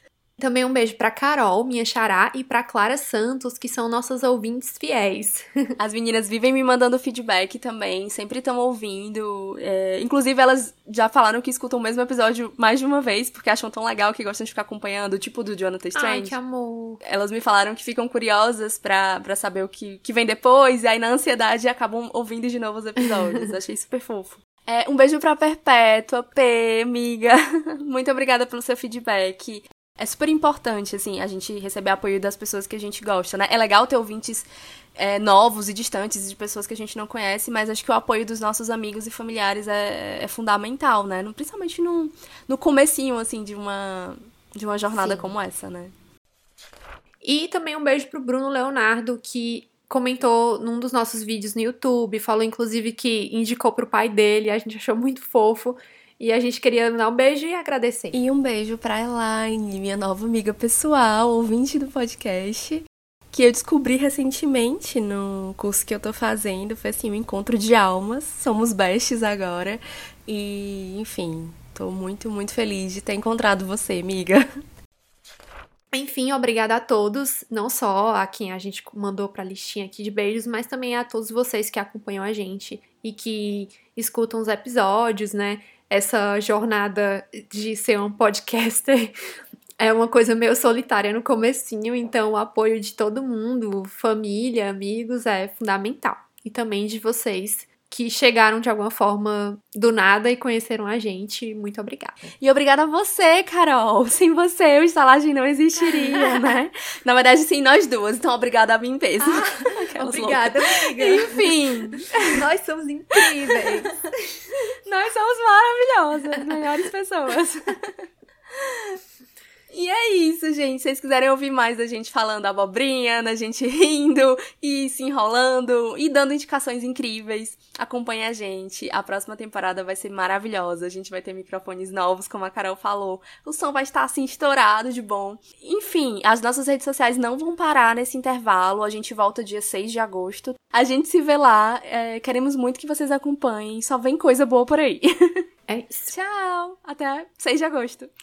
Também um beijo pra Carol, minha xará, e pra Clara Santos, que são nossas ouvintes fiéis. As meninas vivem me mandando feedback também, sempre estão ouvindo. É, inclusive, elas já falaram que escutam o mesmo episódio mais de uma vez, porque acham tão legal que gostam de ficar acompanhando, tipo do Jonathan Ai, Strange. que amor. Elas me falaram que ficam curiosas pra, pra saber o que, que vem depois, e aí na ansiedade acabam ouvindo de novo os episódios. Achei super fofo. É, um beijo pra Perpétua, P, amiga. Muito obrigada pelo seu feedback. É super importante, assim, a gente receber apoio das pessoas que a gente gosta, né? É legal ter ouvintes é, novos e distantes de pessoas que a gente não conhece, mas acho que o apoio dos nossos amigos e familiares é, é fundamental, né? No- Principalmente no, no comecinho, assim, de uma, de uma jornada Sim. como essa, né? E também um beijo pro Bruno Leonardo, que comentou num dos nossos vídeos no YouTube, falou inclusive que indicou pro pai dele, a gente achou muito fofo. E a gente queria dar um beijo e agradecer. E um beijo pra Elaine, minha nova amiga pessoal, ouvinte do podcast, que eu descobri recentemente no curso que eu tô fazendo. Foi assim, um encontro de almas. Somos bestes agora. E, enfim, tô muito, muito feliz de ter encontrado você, amiga. Enfim, obrigada a todos, não só a quem a gente mandou pra listinha aqui de beijos, mas também a todos vocês que acompanham a gente e que escutam os episódios, né? Essa jornada de ser um podcaster é uma coisa meio solitária no comecinho, então o apoio de todo mundo, família, amigos, é fundamental. E também de vocês que chegaram de alguma forma do nada e conheceram a gente. Muito obrigada. E obrigada a você, Carol. Sem você, o estalagem não existiria, né? Na verdade, sim, nós duas. Então, obrigada a mim mesmo. Ah, obrigada, amiga. Enfim, nós somos incríveis. nós somos maravilhosas, melhores pessoas. E é isso, gente. Se vocês quiserem ouvir mais da gente falando abobrinha, da gente rindo e se enrolando e dando indicações incríveis, acompanhe a gente. A próxima temporada vai ser maravilhosa. A gente vai ter microfones novos, como a Carol falou. O som vai estar assim estourado de bom. Enfim, as nossas redes sociais não vão parar nesse intervalo. A gente volta dia 6 de agosto. A gente se vê lá. É, queremos muito que vocês acompanhem. Só vem coisa boa por aí. É isso. Tchau! Até 6 de agosto.